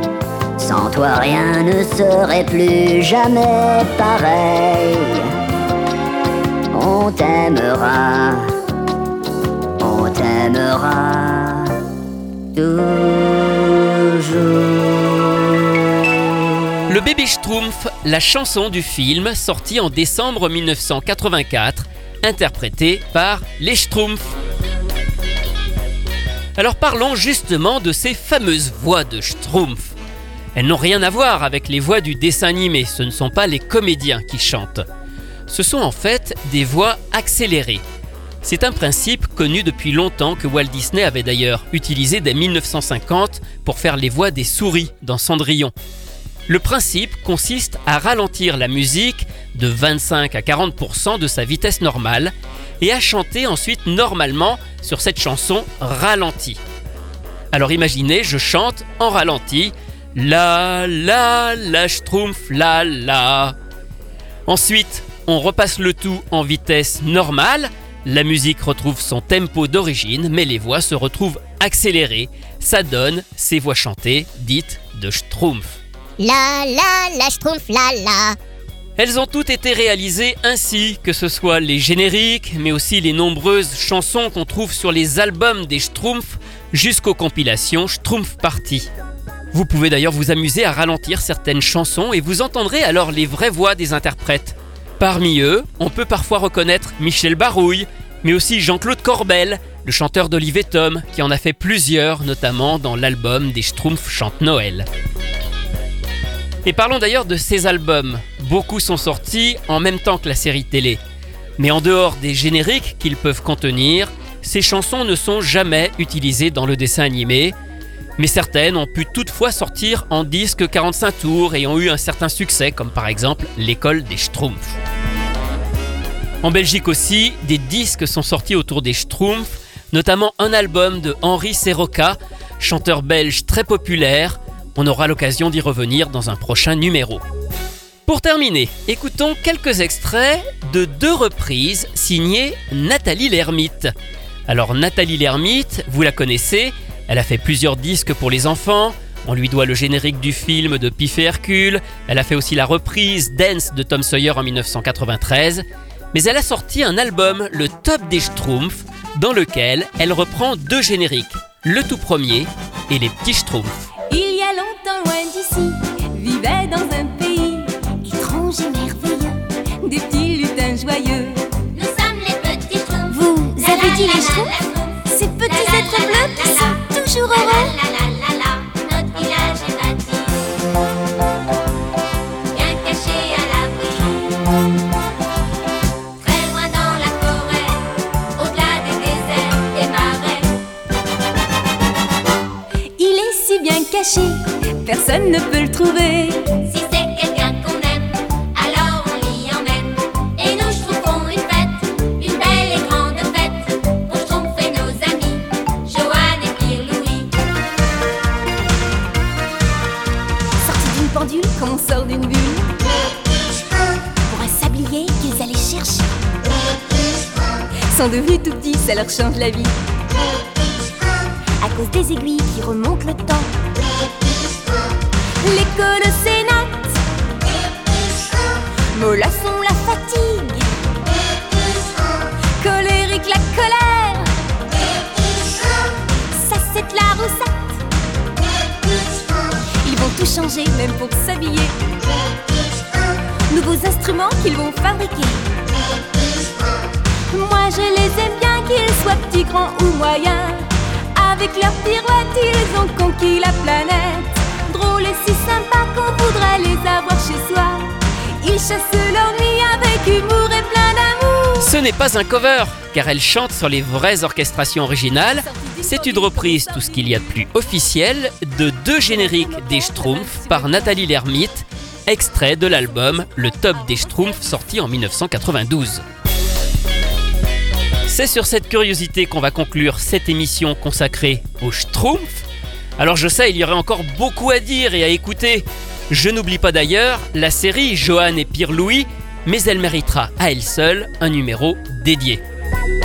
Sans toi, rien ne serait plus jamais pareil. On t'aimera, on t'aimera toujours. Le bébé Schtroumpf, la chanson du film sortie en décembre 1984, interprétée par les Schtroumpfs. Alors parlons justement de ces fameuses voix de Schtroumpf. Elles n'ont rien à voir avec les voix du dessin animé, ce ne sont pas les comédiens qui chantent. Ce sont en fait des voix accélérées. C'est un principe connu depuis longtemps que Walt Disney avait d'ailleurs utilisé dès 1950 pour faire les voix des souris dans Cendrillon. Le principe consiste à ralentir la musique de 25 à 40% de sa vitesse normale et à chanter ensuite normalement sur cette chanson ralentie. Alors imaginez, je chante en ralenti La la la schtroumpf la la. Ensuite, on repasse le tout en vitesse normale. La musique retrouve son tempo d'origine, mais les voix se retrouvent accélérées. Ça donne ces voix chantées dites de schtroumpf. La la la schtroumpf la la. Elles ont toutes été réalisées ainsi, que ce soit les génériques, mais aussi les nombreuses chansons qu'on trouve sur les albums des Schtroumpfs jusqu'aux compilations Schtroumpf Party. Vous pouvez d'ailleurs vous amuser à ralentir certaines chansons et vous entendrez alors les vraies voix des interprètes. Parmi eux, on peut parfois reconnaître Michel Barouille, mais aussi Jean-Claude Corbel, le chanteur d'Olive Tom, qui en a fait plusieurs, notamment dans l'album des Schtroumpfs chantent Noël. Et parlons d'ailleurs de ces albums. Beaucoup sont sortis en même temps que la série télé. Mais en dehors des génériques qu'ils peuvent contenir, ces chansons ne sont jamais utilisées dans le dessin animé. Mais certaines ont pu toutefois sortir en disque 45 tours et ont eu un certain succès, comme par exemple l'école des Schtroumpfs. En Belgique aussi, des disques sont sortis autour des Schtroumpfs, notamment un album de Henri Serroca, chanteur belge très populaire. On aura l'occasion d'y revenir dans un prochain numéro. Pour terminer, écoutons quelques extraits de deux reprises signées Nathalie Lermite. Alors Nathalie Lermite, vous la connaissez, elle a fait plusieurs disques pour les enfants, on lui doit le générique du film de Pif et Hercule, elle a fait aussi la reprise Dance de Tom Sawyer en 1993, mais elle a sorti un album, le Top des Schtroumpfs, dans lequel elle reprend deux génériques, le tout premier et les petits Schtroumpfs. Il y a longtemps loin d'ici, vivait dans un pays étrange et merveilleux, des petits lutins joyeux. Nous sommes les petits schtroumpfs. Vous avez dit les schtroumpfs? Ces petits êtres toujours heureux. la, la, la, Notre village est bâti. Bien caché à l'abri. Très loin dans la forêt Au-delà des déserts et marais. Il est si bien caché Personne ne peut le trouver. Sont devenus tout petits, ça leur change la vie. À cause des aiguilles qui remontent le temps. L'école sénate. Mollasson la fatigue. Colérique la colère. Ça c'est la roussette. Ils vont tout changer, même pour s'habiller. Nouveaux instruments qu'ils vont fabriquer. Moi je les aime bien, qu'ils soient petits, grands ou moyens. Avec leurs pirouettes, ils ont conquis la planète. Drôles et si sympas qu'on voudrait les avoir chez soi. Ils chassent l'ennui avec humour et plein d'amour. Ce n'est pas un cover, car elle chante sur les vraies orchestrations originales. C'est une reprise, tout ce qu'il y a de plus officiel, de deux génériques des Schtroumpfs par Nathalie Lermite, extrait de l'album Le Top des Schtroumpfs sorti en 1992. C'est sur cette curiosité qu'on va conclure cette émission consacrée aux Schtroumpfs. Alors je sais, il y aurait encore beaucoup à dire et à écouter. Je n'oublie pas d'ailleurs la série Johan et Pierre Louis, mais elle méritera à elle seule un numéro dédié.